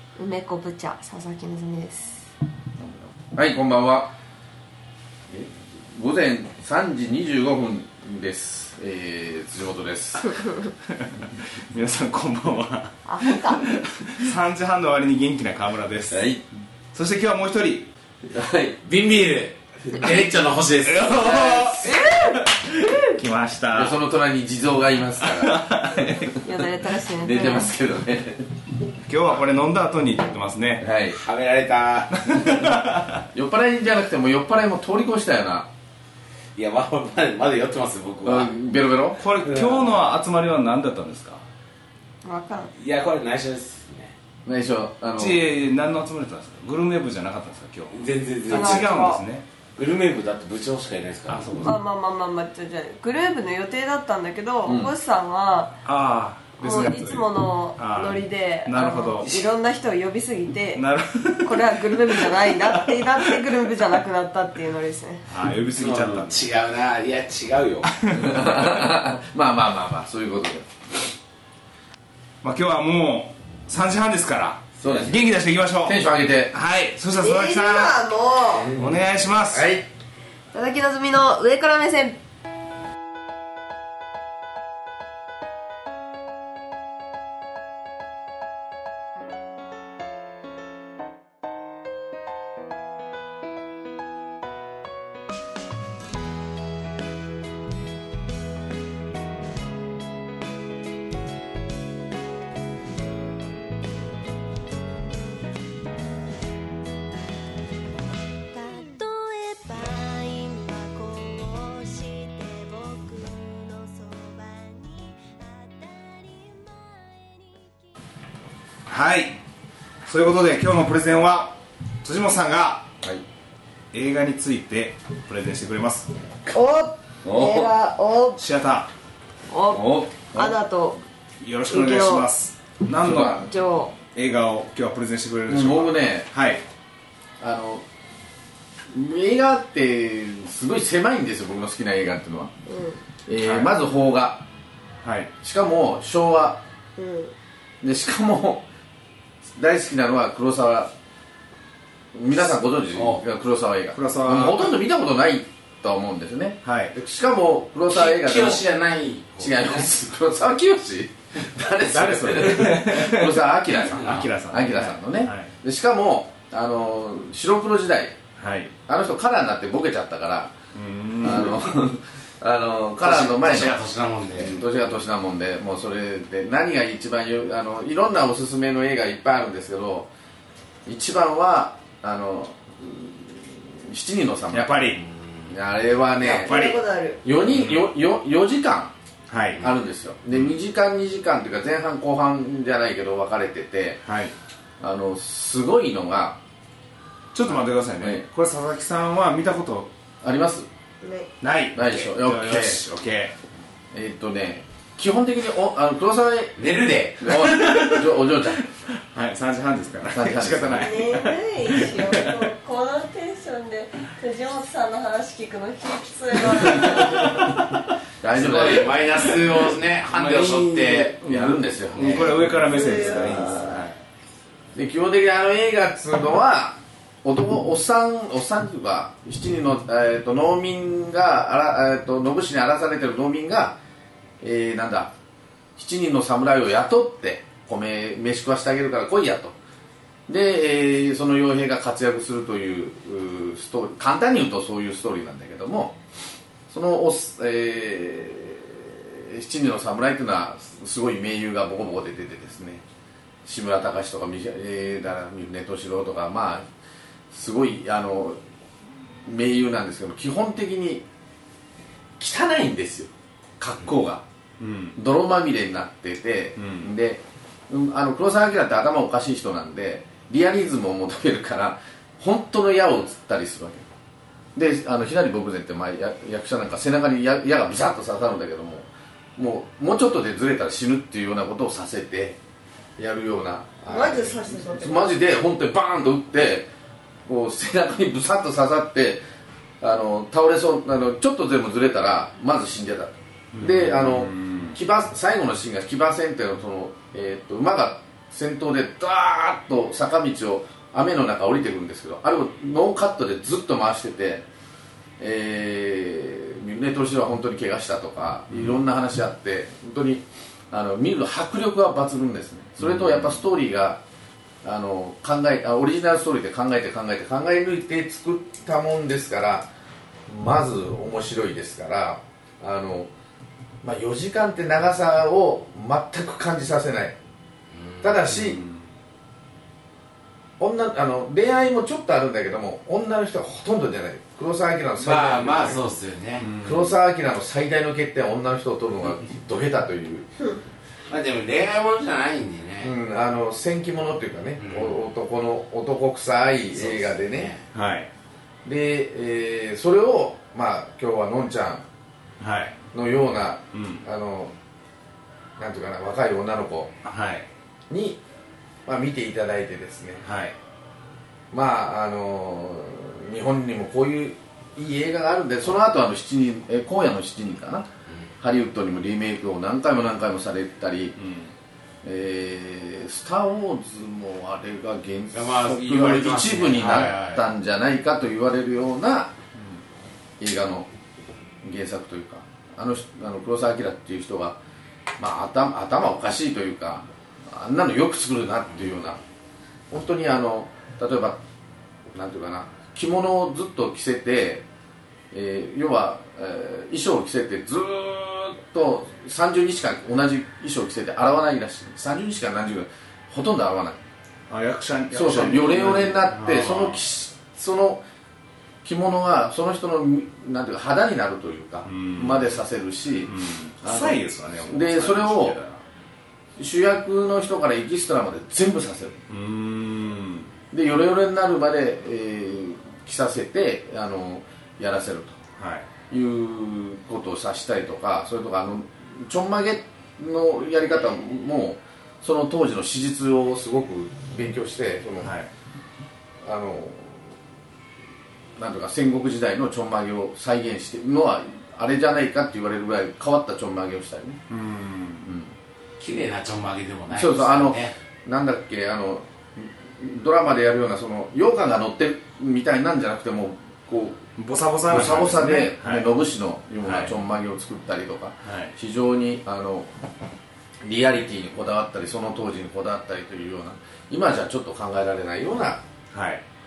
梅子部茶佐々木希ですはい、こんばんは。え午前3時25分です。えー、辻元です。皆さんこんばんはあほんか3時半の割に元気な川村です、はい。そして今日はもう一人はい。ビンビール、エレッチョの星です。 来ましでたその隣に地蔵がいますから、よだれ垂らして寝寝てますけどね。今日はこれ飲んだ後に言ってますねはい。はめられた。酔っ払いじゃなくてもう酔っ払いも通り越したよないや、まだ、まだ、まだ酔ってます、僕。あは。ベロベロこれ今日の集まりは何だったんですかわからんいや、これ内緒ですね。内緒、あの、 ち何の集まりだったんですかグルメ部じゃなかったんですか今全然、あ全然の。日違うんですねグルメ部だって部長しかいないですから。あそうかまあまあまあまあまあじゃあじゃあグループの予定だったんだけど、うん星さんはああもういつものノリであーなるほどあのいろんな人を呼びすぎてなるこれはグルメ部じゃないなってなってグルメ部じゃなくなったっていうノリですねああ呼びすぎちゃったんです違うな、いや、違うよ。まあまあまあまあ、そういうことで。まあ今日はもう3時半ですからそうです元気出していきましょうテンション上げて。はいそしたら今 佐々木さはもうんお願いします、はい。佐々木希の上から目線例えば今こうして僕のそばに当たり前にはいそういうことで今日のプレゼンは辻本さんがはい。映画についてプレゼンしてくれますおお映画おシアタおおアナとーよろしくお願いします何のジョ映画を今日はプレゼンしてくれるでしょうか、僕ね、はいあの、映画って、すごい狭いんですよ、僕の好きな映画っていうのは。ーうんえーはいまず邦画。はいしかも昭和うんでしかも大好きなのは黒沢皆さんご存知黒沢映画黒沢ほとんど見たことないとは思うんですよねはいしかも黒沢映画で清もじゃない。違い違いま。す黒沢清誰それ誰それ黒沢明さんあきらさん明さんのね、はいでしかもあの白黒時代はいあの人カラーになってボケちゃったから、うーんあの あのカラーの前の年が年なもんで。年が年なもんでもうそれで何が一番よあのいろんなおすすめの映画いっぱいあるんですけど一番はあのうん七人の侍やっぱりあれはねっぱり見たことある 4, 人よよ4時間はいあるんですよで2時間2時間っていうか前半後半じゃないけど分かれててはいあのすごいのがちょっと待ってくださいね、はいこれ佐々木さんは見たことありますねないないでしょよオッケーしオッケえーっとね基本的におあの黒沢へ寝るで。おお嬢 ちゃんーはい3時半ですか3ら時半です仕方ない、えいしよこのテンションで藤本さんの話聞くのきついわ大す丈夫ごだいよマイナスをね、ハンデを背負って。やるんですようんこれ上から目線ですからいいんです、はいで基本的にあの映画っつうのは男おっさんおっさんっていうか七人の、えー、と農民があら、えー、と野武士に荒らされてる農民が、えーなんだ七人の侍を雇って米飯食わしてあげるから来いやとで、えーその傭兵が活躍するといううーストーリー簡単に言うとそういうストーリーなんだけどもそのおっ、えー七人の侍っていうのはすごい名優がボコボコで出てですね志村隆とか三島えーだから三船敏郎とかまあすごいあの名優なんですけど基本的に汚いんですよ格好がうん泥まみれになってて、うんで、うんあの黒澤明って頭おかしい人なんでリアリズムを求めるから本当の矢をつったりするわけであの左牧前って、まあ、や役者なんか背中に矢矢がビシャッと刺さるんだけどももうもうちょっとでずれたら死ぬっていうようなことをさせてやるようなあのマジで刺してしまってマジで本当にバーンと打ってこう背中にブサッと刺さってあの倒れそうあのちょっとでもずれたらまず死んでたとであのうん騎馬最後のシーンが騎馬戦っていうのその、えー、と馬が先頭でダーッと坂道を雨の中降りてくるんですけどあれをノーカットでずっと回してて、えー、ミルネトシは本当に怪我したとかいろんな話あって本当にあの見るの迫力は抜群ですねそれとやっぱストーリーがあの考えあオリジナルストーリーで考えて考えて考え抜いて作ったもんですからまず面白いですからあの、まあ、4時間って長さを全く感じさせないただし、女あの恋愛もちょっとあるんだけども女の人はほとんどじゃない黒澤明の最まあ大の、まあそうっすよね、黒澤明の最大の欠点は女の人を取るのがど下手という、まあでも恋愛ものじゃないんでね、うん、あの戦記ものっていうかね、うんお男の男臭い映画でねはいで、えーそれを、まあ、今日はのんちゃはいんのような、うんあのなんていうかな若い女の子はいに、まあ、見ていただいてですねはいまああの日本にもこういういい映画があるんでその後あの7人、えー今夜の7人かな、ハリウッドにもリメイクを何回も何回もされたり「えースター・ウォーズ」もあれがまあ原作言わのれてますね一部になったんじゃないかと言われるような映画の原作というかあの人あの黒澤明っていう人は、まあ、頭頭おかしいというかあんなのよく作るなっていうような本当にあの例えばなんていうかな着物をずっと着せて、えー要は、えー衣装を着せてずーっと30日間同じ衣装を着せて洗わないらしい30日間何十ほとんど洗わないあ役者そうそ役者うヨレヨレになってあーそのきその着物がその人のなんていうか肌になるというか、んまでさせるし、うんあの臭いですわねもうでそれを主役の人からエキストラまで全部させるうーんでヨレヨレになるまで、えー着させてあのやらせるはいということをさしたりとかそれとかあのちょんまげのやり方もその当時の史実をすごく勉強してその、はいあのなんとか戦国時代のちょんまげを再現してるのはあれじゃないかって言われるぐらい変わったちょんまげをしたりねうーん綺麗なちょんまげでもないですそようそうあのねなんだっけあのドラマでやるようなその羊羹が乗ってるみたいなんじゃなくてもうこうボサボサなボ感じサボサではいね野武士のようはないちょんまげを作ったりとか、はい非常にあのリアリティにこだわったりその当時にこだわったりというような今じゃちょっと考えられないようなはい